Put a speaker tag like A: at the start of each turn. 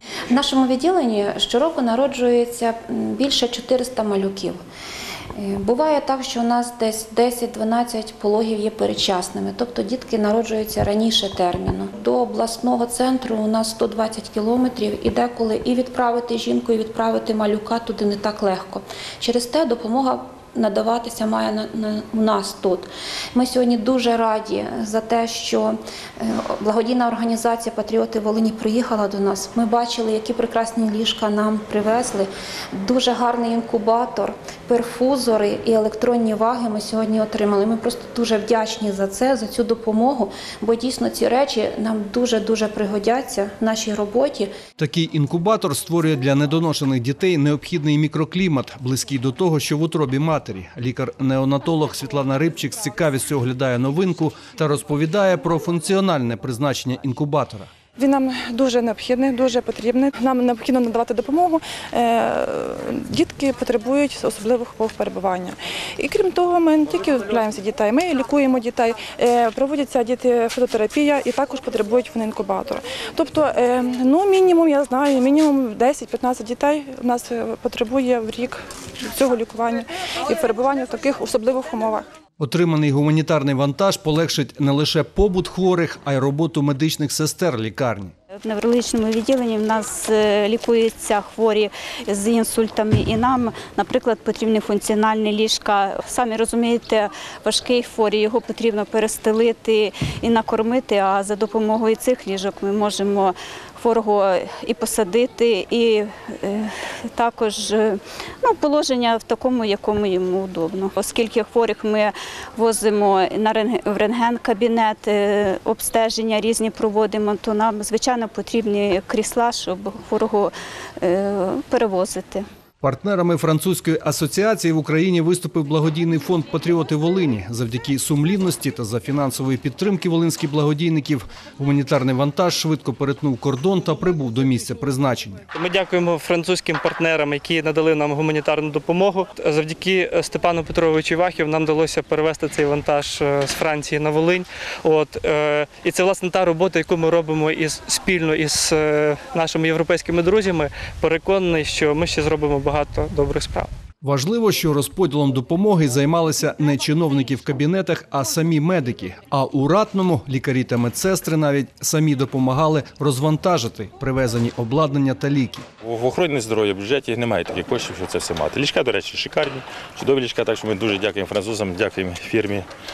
A: В нашому відділенні щороку народжується більше 400 малюків. Е, Буває так, що у нас десь 10-12 пологів є передчасними, тобто дітки народжуються раніше терміну. До обласного центру у нас 120 кілометрів, і деколи і відправити жінку, і відправити малюка туди не так легко. Через те допомога надаватися має на, на у нас тут. Ми сьогодні дуже раді за те, що е, благодійна організація Патріоти Волині приїхала до нас. Ми бачили, які прекрасні ліжка нам привезли. Дуже гарний інкубатор, перфузори і електронні ваги ми сьогодні отримали. Ми просто дуже вдячні за це, за цю допомогу, бо дійсно ці речі нам дуже дуже пригодяться в нашій роботі.
B: Такий інкубатор створює для недоношених дітей необхідний мікроклімат, близький до того, що в утробі матері. Лікар-неонатолог Світлана Рибчик з цікавістю оглядає новинку та розповідає про функціональне призначення інкубатора.
C: Він нам дуже необхідний, дуже потрібний. Нам необхідно надавати допомогу. Е, Дітки потребують особливих умов перебування. І крім того, ми не тільки виправляємося дітей, ми лікуємо дітей, е, проводяться діти фототерапія і також потребують вони інкубатора. Тобто, е, ну мінімум, я знаю, мінімум 10-15 дітей у нас потребує в рік цього лікування і перебування в таких особливих умовах.
B: Отриманий гуманітарний вантаж полегшить не лише побут хворих, а й роботу медичних сестер лікарні.
D: В неврологічному відділенні в нас е, лікуються хворі з інсультами, і нам, наприклад, потрібні функціональні ліжка. Самі розумієте, важкий хворий, його потрібно перестелити і накормити. А за допомогою цих ліжок ми можемо хворого і посадити, і е, також е, ну, положення в такому, якому йому удобно. Оскільки хворих ми возимо в рентген-кабінет, е, обстеження різні проводимо, то нам звичайно потрібні крісла, щоб хворого е, перевозити.
B: Партнерами французької асоціації в Україні виступив благодійний фонд Патріоти Волині. Завдяки сумлінності та за фінансової підтримки волинських благодійників гуманітарний вантаж швидко перетнув кордон та прибув до місця призначення.
E: Ми дякуємо французьким партнерам, які надали нам гуманітарну допомогу. Завдяки Степану Петровичу Вахів нам вдалося перевезти цей вантаж е, з Франції на Волинь. От е, і це власне та робота, яку ми робимо із спільно із е, нашими європейськими друзями. Переконаний, що ми ще зробимо багато добрих справ.
B: Важливо, що розподілом допомоги займалися не чиновники в кабінетах, а самі медики. А у ратному лікарі та медсестри навіть самі допомагали розвантажити привезені обладнання та ліки.
F: В охороні здоров'я в бюджеті немає таких коштів, щоб це все мати. Ліжка, до речі, шикарні, чудові ліжка, так що ми дуже дякуємо французам, дякуємо фірмі,